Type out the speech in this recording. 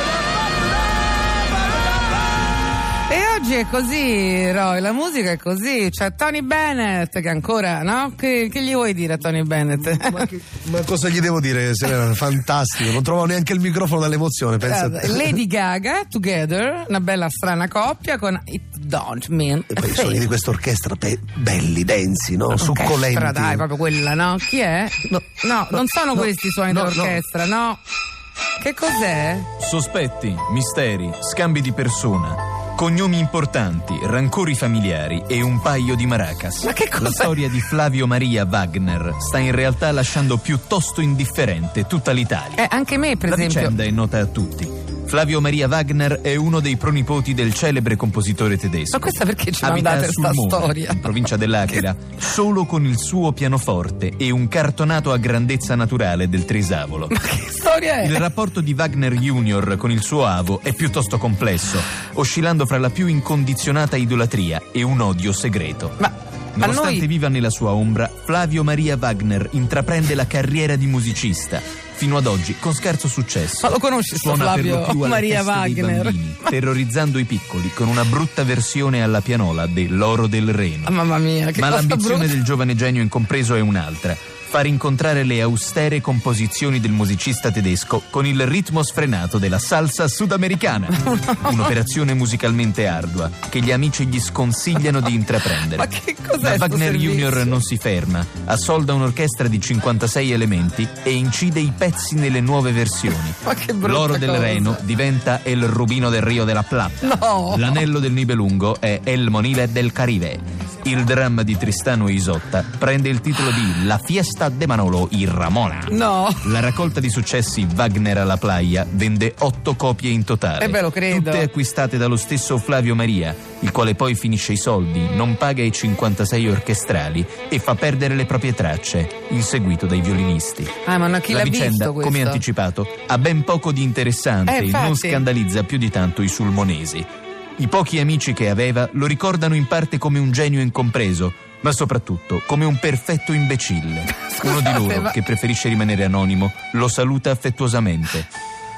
è così, Roy, la musica è così. C'è Tony Bennett che ancora, no? Che, che gli vuoi dire a Tony Bennett? Ma, che- ma cosa gli devo dire? Selena, fantastico. Non trovavo neanche il microfono dall'emozione. Pensa a te. Guarda, Lady Gaga, Together, una bella strana coppia con It Don't Mean E a poi i suoni Thing. di quest'orchestra pe- belli, densi, no? succolenti. Orchestra, dai, proprio quella, no? Chi è? No, No, no, non sono no, questi i suoni no, d'orchestra, no. Che cos'è? Sospetti, misteri, scambi di persona, cognomi importanti, rancori familiari e un paio di maracas. Ma che La cos'è? storia di Flavio Maria Wagner sta in realtà lasciando piuttosto indifferente tutta l'Italia. Eh, anche me, per La esempio. vicenda è nota a tutti. Flavio Maria Wagner è uno dei pronipoti del celebre compositore tedesco. Ma questa perché ci Abita mandate sul sta Mona, storia? in provincia dell'Aquila, solo con il suo pianoforte e un cartonato a grandezza naturale del Tresavolo. Ma che storia è? Il rapporto di Wagner Jr. con il suo avo è piuttosto complesso, oscillando fra la più incondizionata idolatria e un odio segreto. Ma a Nonostante noi. viva nella sua ombra, Flavio Maria Wagner intraprende la carriera di musicista, fino ad oggi con scarso successo. Ma lo conosci sto Suona per lo Flavio più alle Maria feste dei Wagner? bambini, terrorizzando i piccoli con una brutta versione alla pianola dell'Oro del Reno. Ah, Mamma mia, che Ma cosa l'ambizione brutta. del giovane genio incompreso è un'altra. Far incontrare le austere composizioni del musicista tedesco con il ritmo sfrenato della salsa sudamericana. Un'operazione musicalmente ardua che gli amici gli sconsigliano di intraprendere. Ma che cos'è Ma sto Wagner servizio? Jr. non si ferma, assolda un'orchestra di 56 elementi e incide i pezzi nelle nuove versioni. Ma che brutta L'oro del cosa. Reno diventa El Rubino del Rio della Plata. No. L'anello del Nibelungo è El Monile del Caribe. Il dramma di Tristano e Isotta prende il titolo di La fiesta de Manolo y Ramona. No. La raccolta di successi Wagner alla Playa vende otto copie in totale. Eh beh, lo credo. Tutte acquistate dallo stesso Flavio Maria, il quale poi finisce i soldi, non paga i 56 orchestrali e fa perdere le proprie tracce, inseguito dai violinisti. Ah, ma no, chi la l'ha vicenda, visto questo? come anticipato, ha ben poco di interessante Eh, e infatti. non scandalizza più di tanto i sulmonesi. I pochi amici che aveva lo ricordano in parte come un genio incompreso, ma soprattutto come un perfetto imbecille. Uno di loro, ma- che preferisce rimanere anonimo, lo saluta affettuosamente.